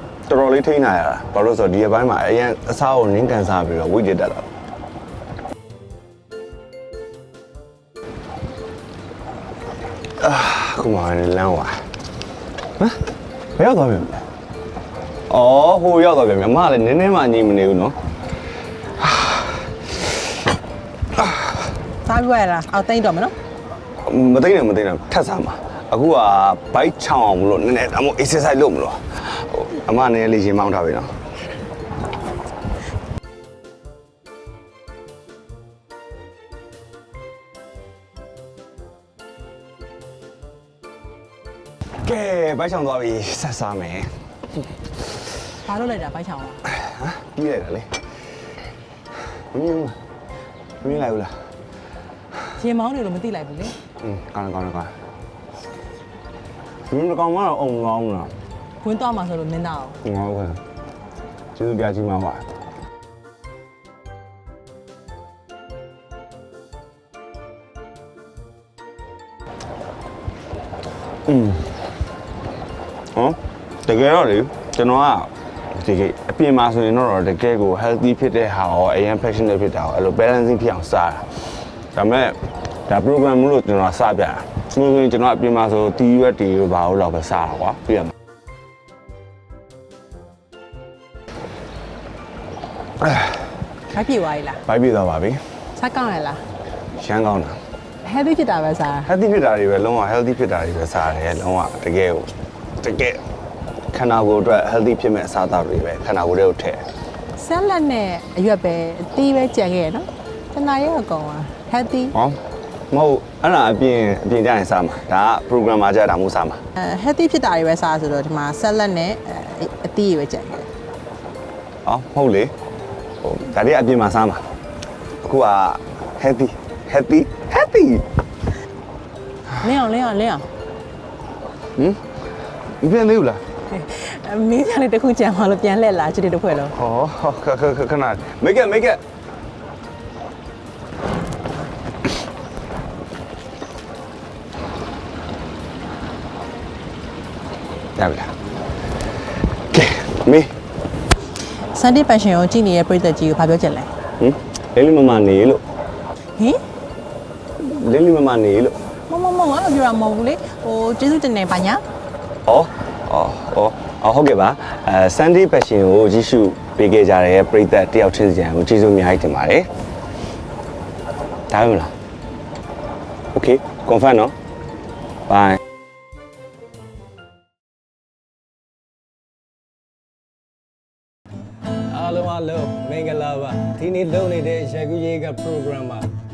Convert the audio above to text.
တော်တော်လေးထိန်းနိုင်ရတာဘာလို့လဲဆိုတော့ဒီအပိုင်းမှာအရင်အစားကိုနင်းကန်စားပြီးတော့ဝိတ်တက်တာအာခုမှလည်းလမ်းဝါဟမ်ဘယ်ရောက်သွားပြန်လဲအော်ဟိုရောက်သွားပြန်ပြီအမကလည်းနင်းနေမှညီမနေဘူးနော်စားပြီးရလားအော်တိတ်တော့မယ်နော်မသိနဲ့မသိနဲ့ထပ်စားမှာအခုကဘိုက်ချောင်းအောင်မလို့နည်းနည်းအမို့ exercise လုပ်မလို့ဟို အမနည်းနည်းလေးရင်မောင်းထားပြီနော်ကဲဘိုက်ချောင်းသွားပြီဆက်စားမယ်ဘာလို့လိုက်တာဘိုက်ချောင်းလားဟမ်ပြီးလိုက်တာလေမမြင်ဘူးမမြင်လိုက်ဘူးလားရင်မောင်းနေလို့မသိလိုက်ဘူးလေอืมကောင်းတယ်ကောင်းတယ်ကောင်းတယ်ဒီကောင်မတော့အုံကောင်းလား ခွင်းသွားမှာဆိုလို့မင်းသားအောင်ငါဟုတ်ကဲ့ကျေးဇူးပြကြီးမှာပါอืมဟောတကယ်တော့လေကျွန်တော်ကဒီကအပြင်မှာဆိုရင်တော့တကယ်ကို healthy ဖြစ်တဲ့ဟာရောအရင် passionate ဖြစ်တာရောအဲ့လို balancing ဖြစ်အောင်စားတာဒါပေမဲ့ဒါ program မလို့ကျွန်တော်စပြတာဆိုရင်ကျွန်တော်အပြင်မှာဆိုတီးရွက်တီးရောဘာလို့တော့ပဲစားတာကွာပြရမှာ ဘိုက်ပြေသွားပြီလားဘိုက်ပြသွားပါပြီစားကောင်းရလားရမ်းကောင်းတာ heavy ဖြစ်တာပဲစား healthy ဖြစ်တာတွေပဲလုံးဝ healthy ဖြစ်တာတွေပဲစားတယ်လုံးဝတကယ်ကိုတကယ်ခန္ဓာကိုယ်အတွက် healthy ဖြစ်မဲ့အစားအသောက်တွေပဲခန္ဓာကိုယ်ထဲကိုထည့်ဆက်လက်နဲ့အရွက်ပဲအသီးပဲကြံခဲ့ရနော်တနာရဲအကောင်อ่ะ healthy ဟောမဟုတ်အဲ့ဒါအပြင်အပြင်ကြရင်စားမှာဒါက program မှာကြာတာမို့စားမှာအဲ healthy ဖြစ်တာတွေပဲစားဆိုတော့ဒီမှာဆက်လက်နဲ့အဲအသီးတွေပဲကြံခဲ့ဟောမဟုတ်လေ ဟိုဒါတွေအပြင်မှာစားမှာအခုက healthy healthy healthy လင်းအောင်လင်းအောင်လင်းအောင်ဟမ်မပြန်သေးဘူးလားအမင်းကလည်းတစ်ခုကြံသွားလို့ပြန်လှည့်လာချစ်တဲ့တစ်ခွက်လုံးဟောခခခခဏ make it make it ရပြီလားကဲမေး Sunday passion ကိုကြည့်နေတဲ့ပရိသတ်ကြီးကိုဘာပြောချင်လဲဟင်လေးလေးမမနေလို့ဟင်လေးလေးမမနေလို့မမမငါတော့ပြောတာမဟုတ်ဘူးလေဟိုကျေးဇူးတင်နေပါညာဩဩဩဩဟုတ်ကဲ့ပါအဲ Sunday Passion ကိုကြည့်ရှုပေးခဲ့ကြတဲ့ပရိသတ်တယောက်ချင်းစီကိုကျေးဇူးအများကြီးတင်ပါတယ်ဒါပဲမလား Okay confirm နော် bye အားလုံးအားလုံးမင်္ဂလာပါဒီနေ့လုပ်နေတဲ့ရကူရေးက program မှာ